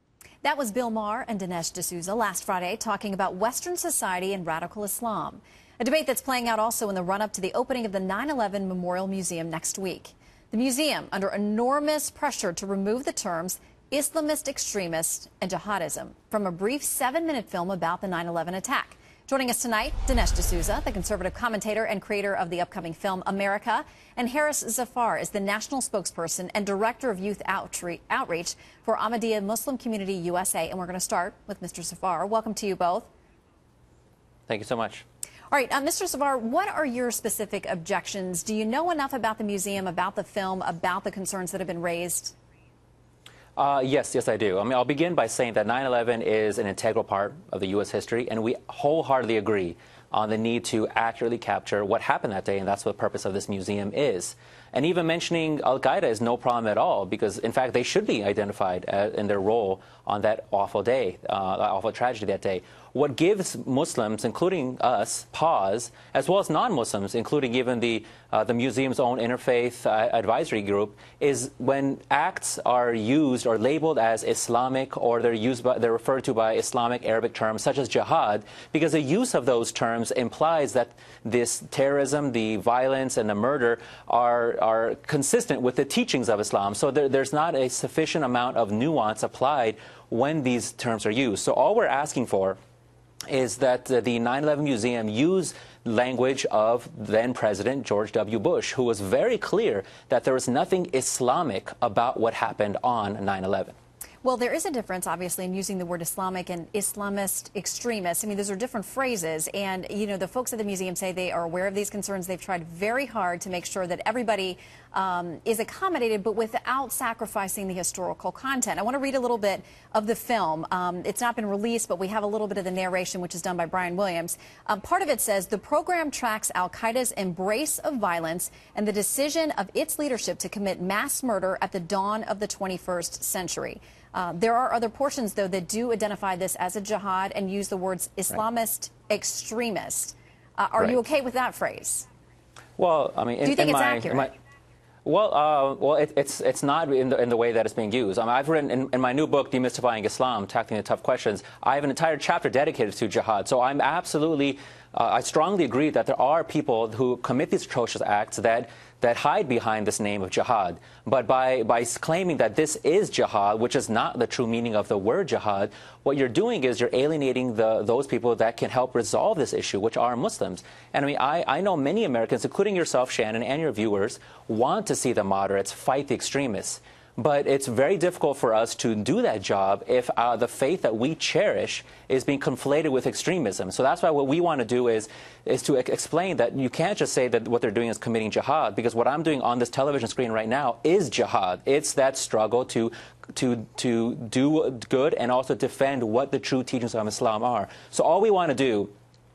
That was Bill Maher and Dinesh D'Souza last Friday talking about Western society and radical Islam. A debate that's playing out also in the run up to the opening of the 9 11 Memorial Museum next week. The museum under enormous pressure to remove the terms Islamist extremist and jihadism from a brief seven minute film about the 9 11 attack. Joining us tonight, Dinesh D'Souza, the conservative commentator and creator of the upcoming film America, and Harris Zafar is the national spokesperson and director of youth outreach for Ahmadiyya Muslim Community USA. And we're going to start with Mr. Zafar. Welcome to you both. Thank you so much. All right, uh, Mr. Zafar, what are your specific objections? Do you know enough about the museum, about the film, about the concerns that have been raised? Uh, yes, yes, I do. I mean, I'll begin by saying that 9 11 is an integral part of the U.S. history, and we wholeheartedly agree on the need to accurately capture what happened that day, and that's what the purpose of this museum is. And even mentioning Al Qaeda is no problem at all, because in fact, they should be identified uh, in their role on that awful day, uh, that awful tragedy that day. What gives Muslims, including us, pause, as well as non-Muslims, including even the uh, the museum's own interfaith uh, advisory group, is when acts are used or labeled as Islamic, or they're used by, they're referred to by Islamic Arabic terms such as jihad, because the use of those terms implies that this terrorism, the violence, and the murder are are consistent with the teachings of Islam. So there, there's not a sufficient amount of nuance applied when these terms are used. So all we're asking for is that the 9/11 Museum use language of then President George W. Bush, who was very clear that there was nothing Islamic about what happened on 9/11. Well, there is a difference, obviously, in using the word Islamic and Islamist extremist. I mean, those are different phrases. And, you know, the folks at the museum say they are aware of these concerns. They've tried very hard to make sure that everybody um, is accommodated, but without sacrificing the historical content. I want to read a little bit of the film. Um, it's not been released, but we have a little bit of the narration, which is done by Brian Williams. Um, part of it says the program tracks Al Qaeda's embrace of violence and the decision of its leadership to commit mass murder at the dawn of the 21st century. Uh, there are other portions, though, that do identify this as a jihad and use the words Islamist extremist. Uh, are Right. you okay with that phrase? Well, I mean, in, Do you think in it's my, accurate? my- well, uh, well, it, it's it's not in the, in the way that it's being used. I mean, I've written in, in my new book, Demystifying Islam: Tackling the Tough Questions. I have an entire chapter dedicated to jihad. So I'm absolutely, uh, I strongly agree that there are people who commit these atrocious acts that that hide behind this name of jihad. But by by claiming that this is jihad, which is not the true meaning of the word jihad, what you're doing is you're alienating the, those people that can help resolve this issue, which are Muslims. And I mean, I, I know many Americans, including yourself, Shannon, and your viewers, want to see the moderates fight the extremists. But it's very difficult for us to do that job if uh, the faith that we cherish is being conflated with extremism. So that's why what we want to do is, is to explain that you can't just say that what they're doing is committing jihad, because what I'm doing on this television screen right now is jihad. It's that struggle to to to do good and also defend what the true teachings of Islam are. So all we want to do